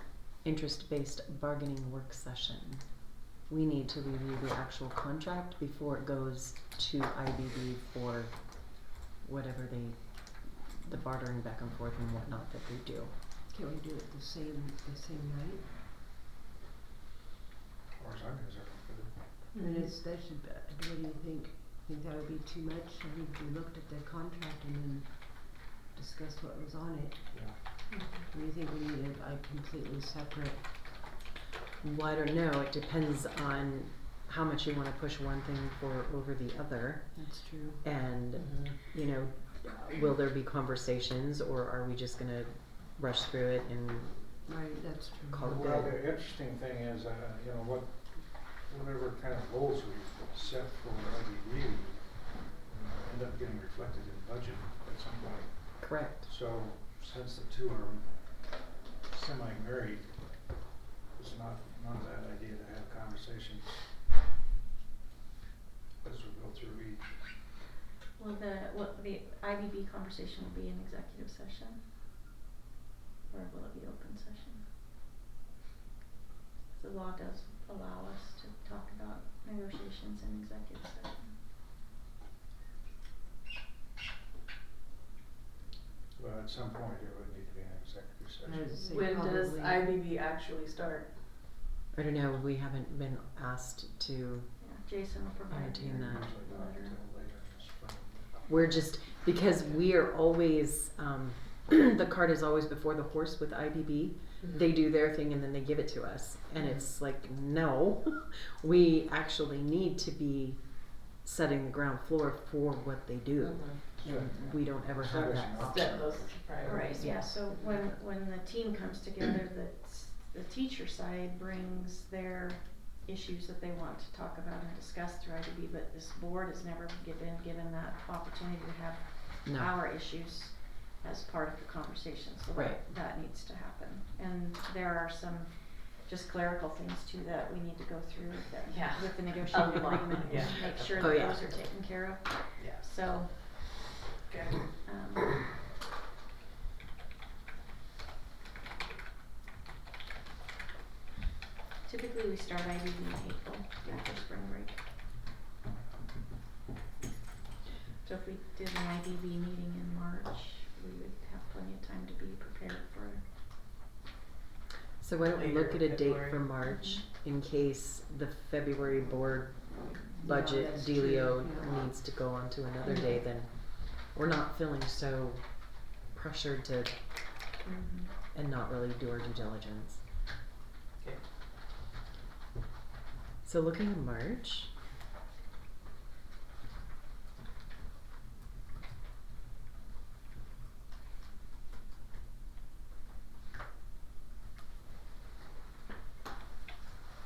interest-based bargaining work session. We need to review the actual contract before it goes to IBB for whatever they, the bartering back and forth and whatnot that they do. Can we do it the same, the same night? As far as I'm concerned, I'm good. And it's, that should, be- what do you think? Think that would be too much? I think we looked at the contract and then discussed what was on it. yeah. Do you think we need it like completely separate? Well, I don't know, it depends on how much you wanna push one thing for over the other, That's true. and you know, will there be conversations or are we just gonna rush through it and Right, that's true. Call it Well, good. the interesting thing is, uh, you know, what, whatever kind of goals we set for IDD, you know, uh, end up getting reflected in budget at some point. correct? So since the two are semi-married, it's not, not a bad idea to have conversations as we go through each. Well, the, what, the IBB conversation will be an executive session? Or will it be open session? The law does allow us to talk about negotiations in executive session. Well, at some point, it would need to be an executive I would session. say When does probably- IBB actually start? I don't know, we haven't been asked to, Yeah, Jason will provide you Entertain that. Usually a not letter. until later in the spring. we're just, because we are always, um, the cart is always before the horse with IBB. Mm-hmm. Mm-hmm. They do their thing and then they give it to us. And it's like, no, we actually need to be setting the ground floor for what they do. And Mm-hmm. we don't ever So have there's that an option. Set those Right, priorities. yeah, so when, when the team comes together, the, the teacher side brings their issues that they want to talk about and discuss through IDB, but this board has never given, given that opportunity to have No. our issues as part of the conversation, so that, Right. that needs to happen. And there are some just clerical things too that we need to go through with Yeah. the, with the negotiating lot, agreement, yeah. and make sure Oh, that yeah. those are taken care of, Yeah. so, Good. um, typically we start IDB in April, after spring break. So if we did an IDB meeting in March, we would have plenty of time to be prepared for So why don't we look at Later a in date February. for March in case the February board budget that's true, dealio yeah. needs to go on to another day, then we're not feeling so pressured to, and not really do our due diligence. Okay. So looking at March,